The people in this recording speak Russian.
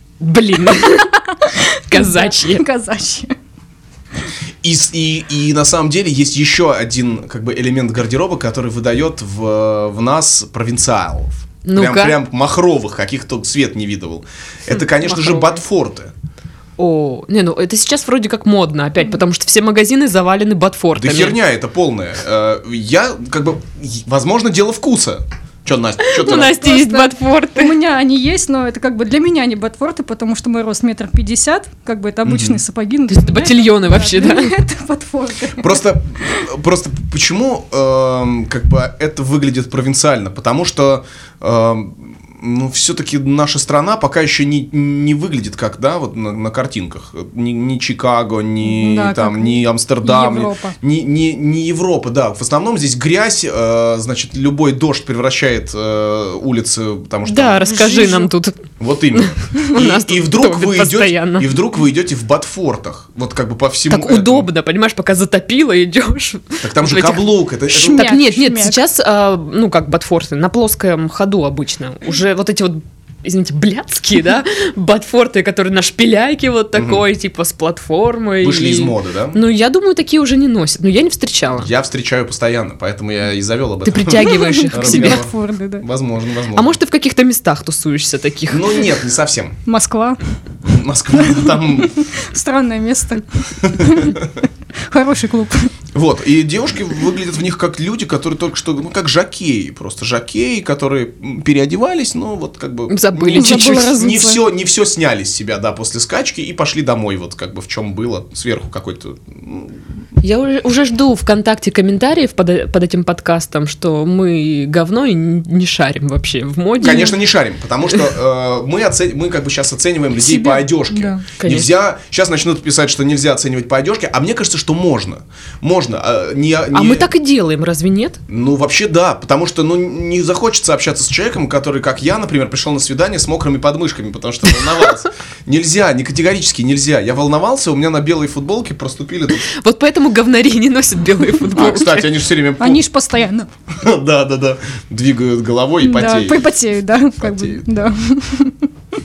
Блин. Казачьи. Казачьи. И, с- и, и на самом деле есть еще один как бы элемент гардероба, который выдает в, в нас провинциалов. Ну-ка. Хм, Прям, прям махровых, каких то свет не видывал. Это, конечно же, махровые. ботфорты. О, не, ну это сейчас вроде как модно опять, потому что все магазины завалены ботфортами. Да херня это полная. Э, Я, как бы, е- возможно, дело вкуса. Че, Настя, чё ты У рад? Насти Ну, есть ботфорты. У меня они есть, но это как бы для меня не ботфорты, потому что мой рост метр пятьдесят, как бы это обычные Мгм. сапоги. ну, То есть для меня ботильоны это- вообще, да? для меня Это ботфорты. Просто, просто почему эм, как бы это выглядит провинциально? Потому что эм, ну, все-таки наша страна пока еще не, не выглядит как, да, вот на, на картинках. Ни, ни Чикаго, ни, Да, там, как ни Амстердам. ни- Европа. Ни, ни- ни Европа, да. В основном здесь грязь, э, значит, любой дождь превращает э, улицы, потому что... Да, расскажи жижу. нам тут. Вот именно. У нас И, и тут вдруг топит вы идете, постоянно. и вдруг вы идете в Батфортах, вот как бы по всему. Так этому. удобно, понимаешь, пока затопило, идешь. Так там в же этих- каблук. Это, это- Шмяк, так нет, нет, шмяк. сейчас, а, ну как ботфорты, на плоском ходу обычно. Уже вот эти вот, извините, блядские, да, ботфорты, которые на шпиляйке вот такой, типа с платформой. вышли из и- моды, да? Ну, я думаю, такие уже не носят. Но я не встречала. Я встречаю постоянно, поэтому я и завел об Ты этом. притягиваешь их к себе. Разговор. Ботфорты, да. Возможно, возможно. А может, ты в каких-то местах тусуешься таких? Ну нет, не совсем. Москва. Москва там. Странное место. Хороший клуб. Вот. И девушки выглядят в них как люди, которые только что, ну, как жакеи. Просто жакеи, которые м, переодевались, но вот как бы. Забыли не- чуть-чуть. Забыла разуться. Не все, не все сняли с себя, да, после скачки и пошли домой, вот как бы в чем было, сверху какой-то м, Я уже, уже жду ВКонтакте комментариев под, под этим подкастом, что мы говно и н- не шарим вообще в моде. Конечно, не шарим, потому что э, мы, оце- мы как бы сейчас оцениваем людей Себя, по одежке. да. Конечно. Нельзя, сейчас начнут писать, что нельзя оценивать по одежке, а мне кажется, что можно. Можно. э, не, А не- мы так и делаем, разве нет? Ну, вообще да, потому что, ну, не захочется общаться с человеком, который, как я, например, пришел на свидание с мокрыми подмышками, потому что волновался. Нельзя, не категорически нельзя. Я волновался, у меня на белой футболке проступили... тут- Вот поэтому говнари не носят белые А, футболки. кстати, они же все время... Они ж постоянно Да-да-да, двигают головой и да, потеют. припотеют, да, как бы, Потеют. да,